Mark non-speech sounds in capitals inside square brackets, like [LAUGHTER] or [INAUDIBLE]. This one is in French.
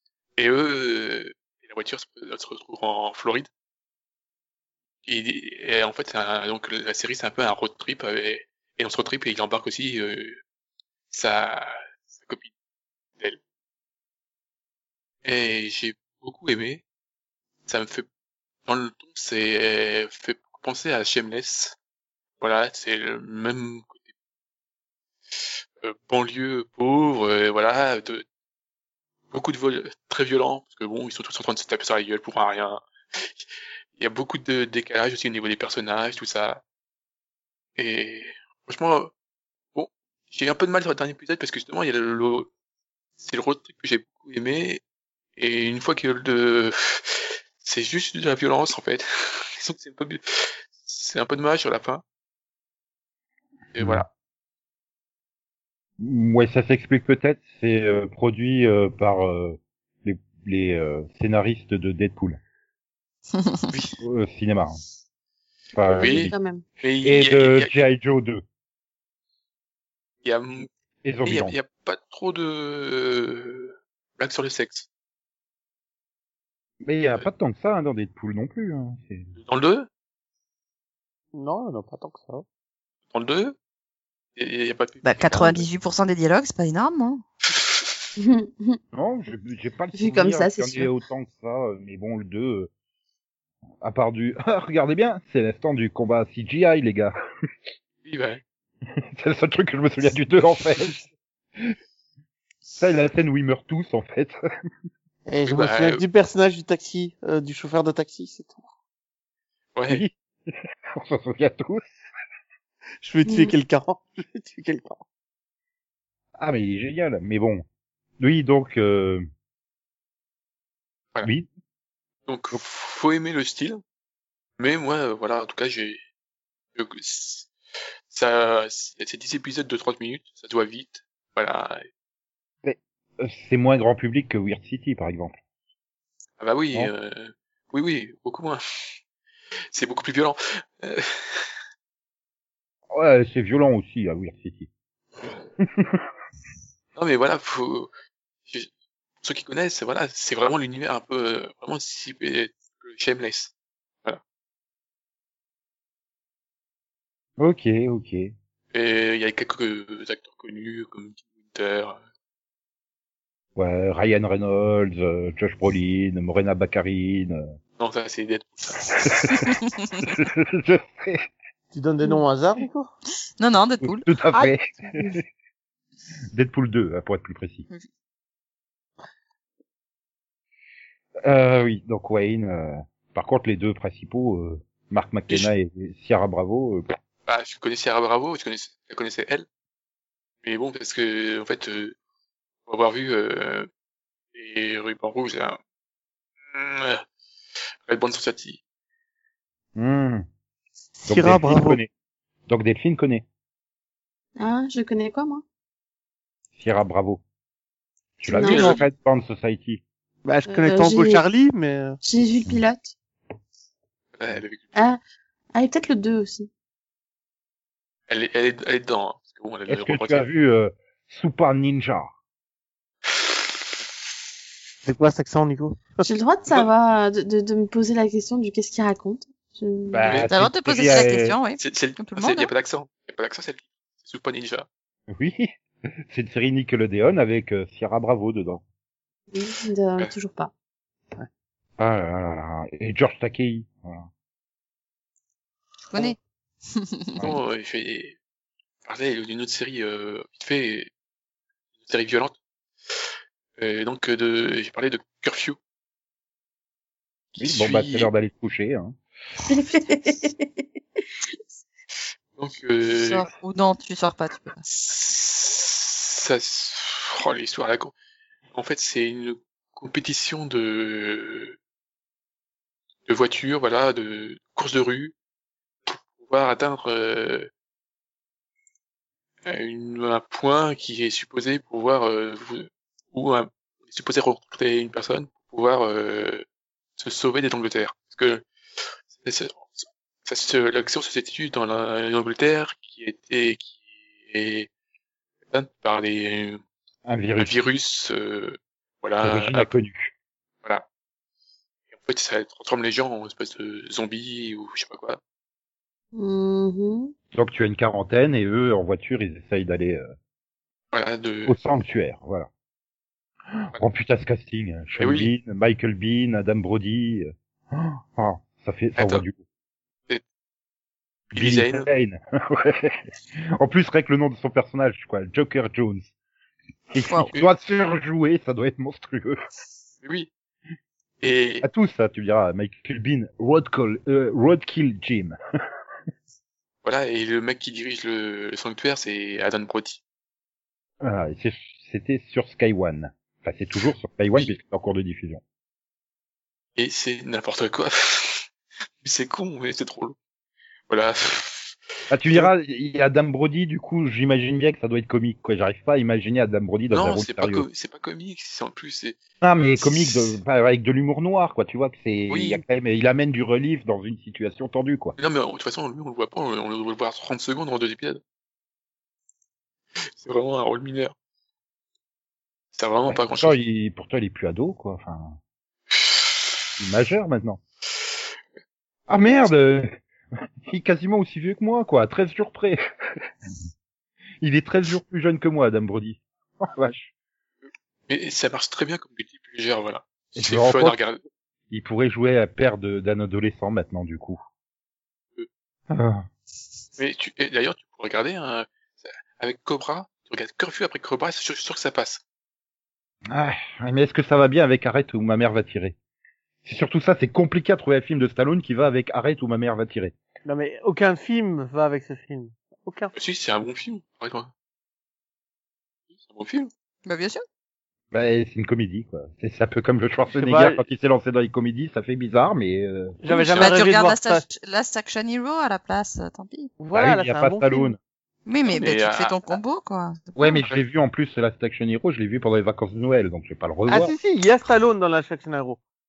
et eux, euh, et la voiture se, elle se retrouve en Floride. Et, et en fait, c'est un- donc la série, c'est un peu un road trip, avec- et dans ce road trip, il embarque aussi euh, sa, sa copine d'elle. Et j'ai beaucoup aimé. Ça me fait, dans le ton, c'est fait penser à Shameless. Voilà, c'est le même côté euh, banlieue pauvre, euh, voilà, de beaucoup de vols très violents parce que bon, ils sont tous en train de se taper sur la gueule pour un rien. Il y a beaucoup de décalage aussi au niveau des personnages, tout ça. Et franchement, bon, j'ai eu un peu de mal sur le dernier épisode parce que justement, il y a le, le- c'est le road trip que j'ai beaucoup aimé et une fois que le c'est juste de la violence en fait. [LAUGHS] Disons que c'est un peu c'est un peu dommage sur la fin. Et Mhm. voilà. Mmh, Ouais, ça s'explique peut-être. C'est euh, produit euh, par euh, les, les, euh, scénaristes de Deadpool Bah, au cinéma. hein. Enfin, Oui. Quand même. [LAUGHS] Mais il Et y a- il y de a- G.I. Joe 2 il y a, et il y a- Zombieland. il y a pas trop de blagues sur le sexe. Mais il y a pas tant que ça hein, dans Deadpool non plus. hein. C'est- Dans le 2, Non, non, pas tant que ça. dans le 2, il y a- il y a pas de bah 98% des dialogues c'est pas énorme hein. Non, je- j'ai pas le Vu souvenir comme ça, c'est qu'il y en ait autant que ça, euh, mais bon, le 2, euh, à part du... [LAUGHS] Ah, regardez bien, c'est l'instant du combat CGI, les gars. Oui, ouais. [LAUGHS] c'est le seul truc que je me souviens du 2, en fait. Ça, la scène où ils meurent tous, en fait. [LAUGHS] Et je Bah, me souviens euh, du personnage du taxi, euh, du chauffeur de taxi, c'est tout. Ouais. On s'en souvient tous. Je vais tuer Mm. quelqu'un. [LAUGHS] Je vais tuer quelqu'un. Ah, mais il est génial, mais bon. Oui, donc... euh, Voilà. Oui, Donc, faut aimer le style. Mais moi, euh, voilà, en tout cas, j'ai, je- Ça, c'est c'est 10 épisodes de 30 minutes, ça doit vite. Voilà. Euh, C'est moins grand public que Weird City, par exemple. Ah bah oui, Ouais. euh, oui, oui, beaucoup moins. C'est beaucoup plus violent. Euh, Ouais, c'est violent aussi à Weird City. non mais voilà, faut... je- ceux qui connaissent, voilà, c'est vraiment l'univers un peu, euh, vraiment ciblé, le shameless. Ok, ok. Et il y a quelques acteurs connus comme Tim Winter. Ouais, Ryan Reynolds, euh, Josh Brolin, Morena Baccarin. euh. [LAUGHS] Non, ça c'est Deadpool. Je sais, Tu donnes des noms au hasard, du coup non, non, Deadpool. tout Ah, à fait. [LAUGHS] Deadpool 2, hein, pour être plus précis. Euh, oui, donc Wayne. euh, Par contre, les deux principaux, euh, Mark McKenna et Sierra Bravo, euh, Bah, je connaissais Sarah Bravo, je connaissais, je la connaissais elle. Mais bon, parce que, en fait, euh, pour avoir vu euh, les rubans rouges, là, euh, Red Band Society, hmm. donc, Sierra Delphine Bravo. connaît. donc Delphine connaît Hein, je connais quoi, moi Sierra Bravo. Tu l'as Non. vu dans Non. Red Band Society Bah, je Euh, connais euh, Tango j'ai- Charlie, mais... euh, J'ai vu le pilote. euh, elle, est- Ah, ah et peut-être le 2 aussi. elle, est, elle, est, elle est dedans. hein, parce que bon, elle a Est-ce le que rôle tu as principal. vu euh, Super Ninja C'est quoi cet accent, Nico J'ai le droit bah de savoir, euh, de, de, de me poser la question du qu'est-ce qu'il raconte. Je... Bah, T'as le droit de te c'est poser lié la à- question, oui. C'est, c'est, le- Comme tout le c'est- monde, y a hein. pas d'accent. Y a pas d'accent, c'est lui. C'est Super Ninja. [LAUGHS] Oui, c'est une série Nickelodeon avec euh, Sierra Bravo dedans. Oui, de- [LAUGHS] Toujours pas. Ah là là là. Et George Takei. Ah. Voilà. Je connais. Bon, euh, je vais parler d'une autre série, euh, vite fait, une série violente. Et donc, euh, de, j'ai parlé de Curfew. Oui, Qui bon bah suit- c'est l'heure d'aller se coucher. Hein. Donc, Tu euh, sors ou non, tu sors pas, tu peux pas. ça s- oh, l'histoire à la con. En fait, c'est une compétition de de voitures, voilà, de courses de rue pour pouvoir atteindre euh, une- un point qui est supposé pouvoir euh, vous- ou un, supposé recruter une personne pour pouvoir euh, se sauver des Angleterre. Parce que c'est- c'est- ça se- l'action se situe dans la- l'Angleterre qui était qui est atteinte par les Un un virus virus, euh, voilà. d'origine inconnue. Et En fait, ça transforme les gens en espèce de zombies ou je sais pas quoi. Mhm. Donc tu as une quarantaine et eux en voiture ils essayent d'aller euh, Voilà, de au sanctuaire. Voilà. Oh putain ce casting. hein. Sean Eh oui. Bean, Michael Bean, Adam Brody. euh. Ah, ça fait ça Attends. envoie du coup. Et- Billy [LAUGHS] Zane. Ouais. En plus rien que le nom de son personnage quoi, Joker Jones. Et Wow. il doit surjouer, ça doit être monstrueux. oui. Et À tous, ça, tu me diras, Michael Bean, Roadkill, euh, Roadkill Jim. voilà, et le mec qui dirige le, le sanctuaire, c'est Adam Brody. Voilà, Ah, et c'est- c'était sur Sky One. Enfin, c'est toujours sur Sky One, Oui. puisque c'est en cours de diffusion. Et c'est n'importe quoi. [LAUGHS] Mais c'est con, mais c'est drôle. Voilà. Ah, tu me diras, il y a Adam Brody, du coup, j'imagine bien que ça doit être comique, quoi. J'arrive pas à imaginer Adam Brody dans un Non, rôle c'est pas, sérieux. com- c'est pas comique, c'est en plus, c'est, Non, mais comique de, enfin, avec de l'humour noir, quoi. Tu vois que c'est, Oui. il y a quand même, il amène du relief dans une situation tendue, quoi. non, mais de toute façon, lui, on le voit pas, on, on le voit 30 secondes en deux épisodes. C'est vraiment un rôle mineur. Ça a vraiment pas grand pourtant, chose. il, pourtant, il est plus ado, quoi. Enfin, il est majeur maintenant. Ah merde [LAUGHS] euh, Il est quasiment aussi vieux que moi, quoi, à 13 jours près. [LAUGHS] il est 13 jours plus jeune que moi, Adam Brody. Oh, la vache. Mais ça marche très bien comme multiple légère, voilà. Et C'est tu me rends fun compte à regarder. Il pourrait jouer à père de- d'un adolescent maintenant, du coup. Ah. Mais tu, et d'ailleurs, tu peux regarder hein, ça- avec Cobra, tu regardes Curfew après Cobra, c'est sûr, sûr que ça passe. Ah, mais est-ce que ça va bien avec Arrête ou ma mère va tirer C'est surtout ça, c'est compliqué à trouver un film de Stallone qui va avec Arrête ou ma mère va tirer. Non, mais aucun film va avec ce film. Aucun. Bah, Si, c'est un bon film, arrête-moi. C'est un bon film. Bah, bien sûr. Bah, c'est une comédie, quoi. C'est c'est un peu comme le Schwarzenegger Je sais pas, quand il s'est lancé dans les comédies, ça fait bizarre, mais euh, J'avais jamais Bah, tu rêvé de regardes voir Last, ça. Act- Last Action Hero à la place, euh, tant pis. Voilà, bah oui, là, il n'y a c'est pas un bon film. Stallone. Oui, mais, bah, Mais, tu te euh, fais ton combo, quoi. Ouais, mais je l'ai vu en plus, Last Action Hero, je l'ai vu pendant les vacances de Noël, donc je vais pas le revoir. Ah si, si, il y a Stallone dans la Action Hero.